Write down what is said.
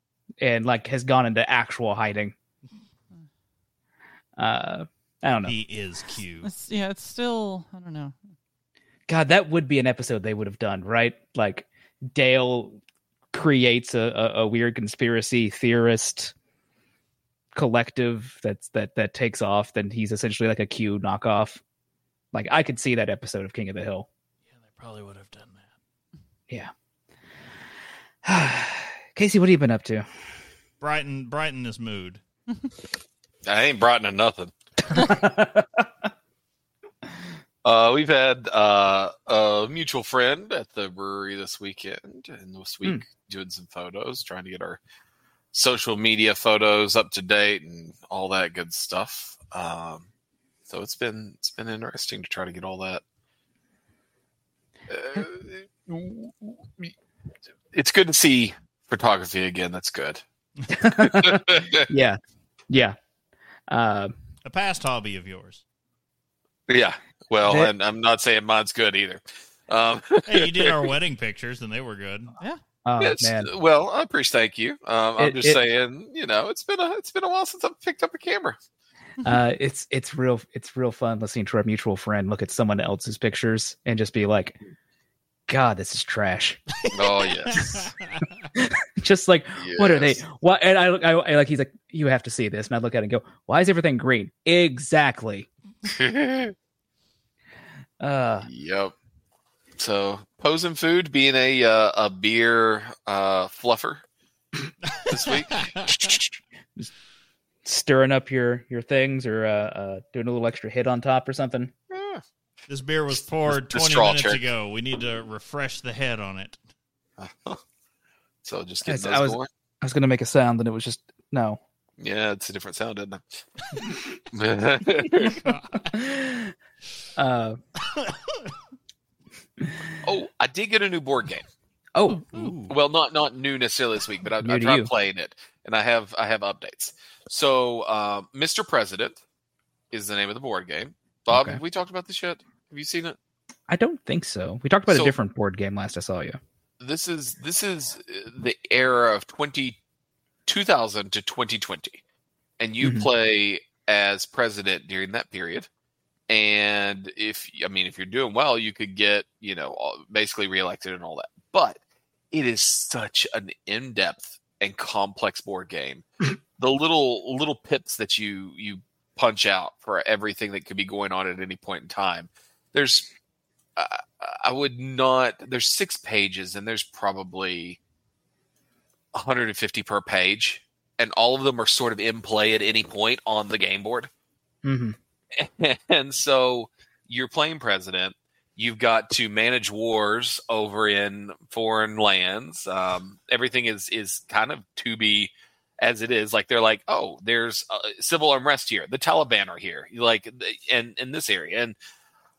and like has gone into actual hiding. Uh I don't know. he is Q. It's, yeah, it's still. I don't know. God, that would be an episode they would have done, right? Like Dale creates a, a, a weird conspiracy theorist collective that's that that takes off, then he's essentially like a Q knockoff. Like I could see that episode of King of the Hill. Yeah, they probably would have done that. Yeah. Casey, what have you been up to? Brighten, brighten this mood. I ain't brought nothing. Uh, we've had uh, a mutual friend at the brewery this weekend, and this week doing some photos, trying to get our social media photos up to date and all that good stuff. Um, so it's been it's been interesting to try to get all that. Uh, it's good to see photography again. That's good. yeah. Yeah. Uh, A past hobby of yours. yeah. Well, That- and I'm not saying mine's good either. Um, Hey, you did our wedding pictures, and they were good. Oh It's- man. Well, I appreciate. You. Um, I'm It- just it- saying, you know, it's been a it's been a while since I've picked up a camera. uh, it's it's real it's real fun listening to our mutual friend look at someone else's pictures and just be like, God, this is trash. Oh yes, just like what are they? Yes. What? And I look, I, I like he's like, you have to see this, and I look at it and go, why is everything green? Exactly. Uh, yep. So posing food being a uh, a beer uh, fluffer this week. stirring up your your things or uh, uh, doing a little extra hit on top or something. Yeah. This beer was poured The 20 minutes trick. ago. We need to refresh the head on it. so just getting Yes, I was- going. I was gonna make a sound and it was just no. Yeah, it's a different sound, isn't it? uh, oh, I did get a new board game. oh, Ooh. Well, not not new necessarily this week, but I, New I tried you. playing it, and I have I have updates. So, uh, Mr. President is the name of the board game. Bob, Okay. have we talked about this yet? Have you seen it? I don't think so. We talked about So- a different board game last I saw you. This is this is uh, the era of 20, 2000 to twenty twenty, and you Mhm. play as president during that period. And if I mean, if you're doing well, you could get you know all- basically reelected and all that. But it is such an in-depth and complex board game. the little little pips that you you punch out for everything that could be going on at any point in time. There's I, I would not. There's six pages, and there's probably 150 per page, and all of them are sort of in play at any point on the game board. hmm and so you're playing president. You've got to manage wars over in foreign lands. Um, everything is is kind of to be as it is. Like they're like, oh, there's civil unrest here. The Taliban are here. Like, and in this area, and